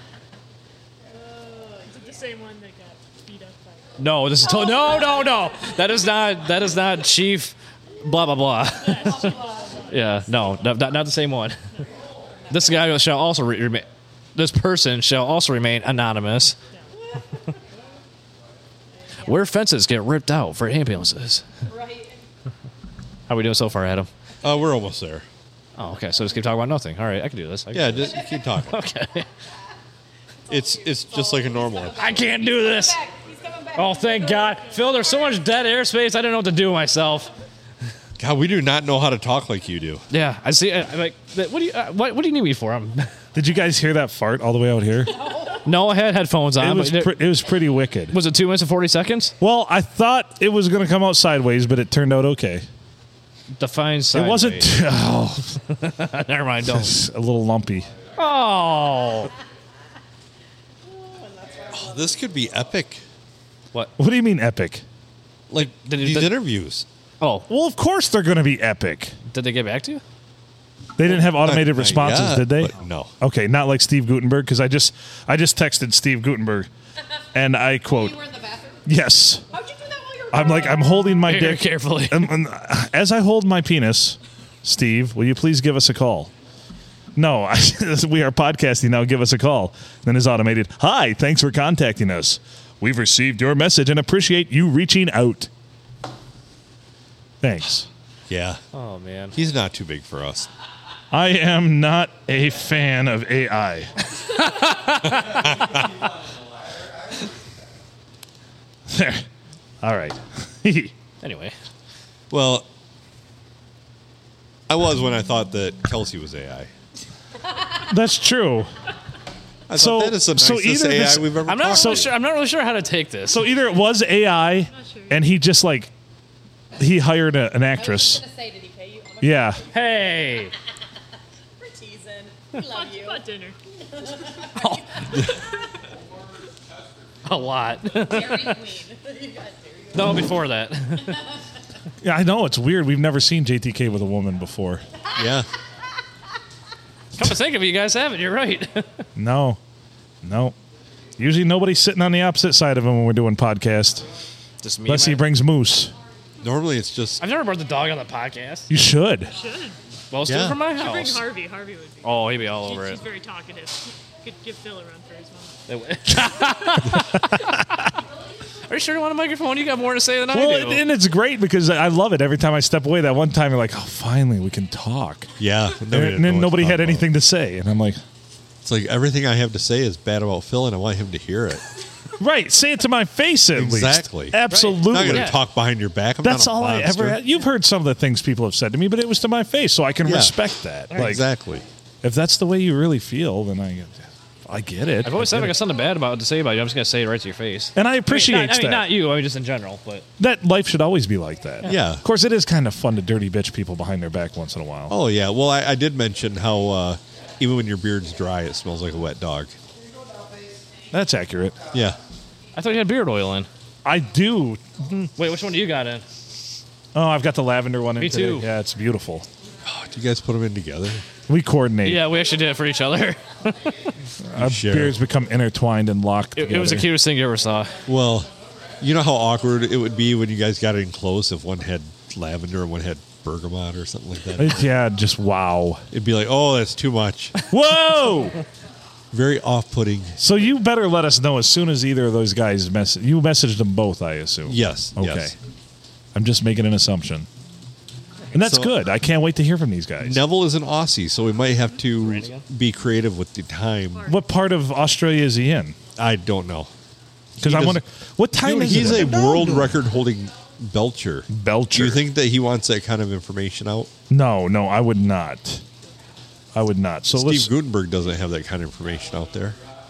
it the same one that got beat up by? No, this is to- no, no, no. That is not. That is not chief. Blah blah blah. yeah, no, no, not, not the same one. This guy shall also re- remain. This person shall also remain anonymous. Where fences get ripped out for ambulances. Right. How we doing so far, Adam? Uh, we're almost there. Oh, okay. So just keep talking about nothing. All right, I can do this. I can- Yeah, just keep talking. Okay. It's it's just like a normal. episode. I can't do this. Oh, thank God. Phil, there's so much dead airspace. I didn't know what to do myself. God, we do not know how to talk like you do. Yeah, I see. I- I'm like, what do you, uh, what, what do you need me for? I'm, Did you guys hear that fart all the way out here? no, I had headphones on. It but was there- pre- it was pretty wicked. was it two minutes and 40 seconds? Well, I thought it was going to come out sideways, but it turned out okay. Define It sideways. wasn't oh, Never mind. Don't. it's a little lumpy. Oh. Oh, this could be epic. What do you mean epic? Like Did- did- these did- interviews. Oh, Well, of course they're going to be epic. did they get back to you? They didn't have automated Not- not responses, yet, did they? but No. Okay, not like Steve Gutenberg because I just I just texted Steve Gutenberg, and I quote You were in the bathroom? yes. How'd you do that while you were I'm like I'm holding my Here, dick carefully. Um, um, as I hold my penis, Steve, will you please give us a call? No, I, we are podcasting now. Give us a call. Then is automated. Hi, thanks for contacting us. We've received your message and appreciate you reaching out. Thanks. Yeah. Oh, man. He's not too big for us. I am not a fan of AI. there. All right. Anyway. Well, I was when I thought that Kelsey was AI. That's true. I So- thought that is the so nicest either AI this- we've ever I'm not talked really to. sure. I'm not really sure how to take this. So either it was AI, sure. and he just like he hired a, an I was just actress. gonna say, did he pay you? Oh my Yeah, hey. God, we're teasing. We love you. About dinner. A lot. Dairy Queen. You got Dairy Queen. no, before that. yeah. I know it's weird. We've never seen JTK with a woman before. Yeah. Come to think of it, you guys haven't. You're right. No, no. Usually nobody's sitting on the opposite side of him when we're doing podcast, Just me. unless he brings moose. Normally it's just I've never brought the dog on the podcast. You should. Should. Most of Yeah. it from my Should bring house. Harvey. Harvey would be. Oh, he'd be all She- over she's it. very talkative. Could give Phil a run for his money. Are you sure you want a microphone? You got more to say than Well, I do. and, and it's great because I love it. Every time I step away, that one time you're like, "Oh, finally, we can talk," yeah. and, didn't and then know what to nobody talk had about. anything to say, and I'm like, It's like everything I have to say is bad about Phil, and I want him to hear it. "Right, say it to my face at Exactly. least." Absolutely. I'm not going to Yeah. talk behind your back. I'm That's not a all I monster. ever had. You've heard some of the things people have said to me, but it was to my face, so I can Yeah. respect that. Like, exactly. if that's the way you really feel, then I, I get it. I've always I said I get got it. something bad about to say about you. I'm just gonna say it right to your face. and I appreciate I mean, not, I mean, that. not you. I mean, just in general. But that life should always be like that. Yeah. Of course, it is kind of fun to dirty bitch people behind their back once in a while. Oh yeah. Well, I, I did mention how uh, even when your beard's dry, it smells like a wet dog. That's accurate. Yeah. I thought you had beard oil in. I do. Wait, which one do you got in? Oh, I've got the lavender one in Me today. too. Yeah, it's beautiful. Oh, do you guys put them in together? We coordinate. Yeah, we actually did it for each other. Our Sure. beards become intertwined and locked. It, it was the together. cutest thing you ever saw. Well, you know how awkward it would be when you guys got in close if one had lavender and one had bergamot or something like that. It- Uh, yeah, just wow. It'd be like, oh, that's too much. Whoa! Very off-putting. So you better let us know as soon as either of those guys mess. You messaged them both, I assume. Yes, Okay. yes. I'm just making an assumption, and that's So- good. I can't wait to hear from these guys. Neville is an Aussie, so we might have to be creative with the time. What part of Australia is he in? I don't know. Because He I does- wonder what time Dude, is he's it a in- world record-holding belcher. Belcher. Do you think that he wants that kind of information out? No, no, I would not. I would not. So Steve let's Gutenberg doesn't have that kind of information out there.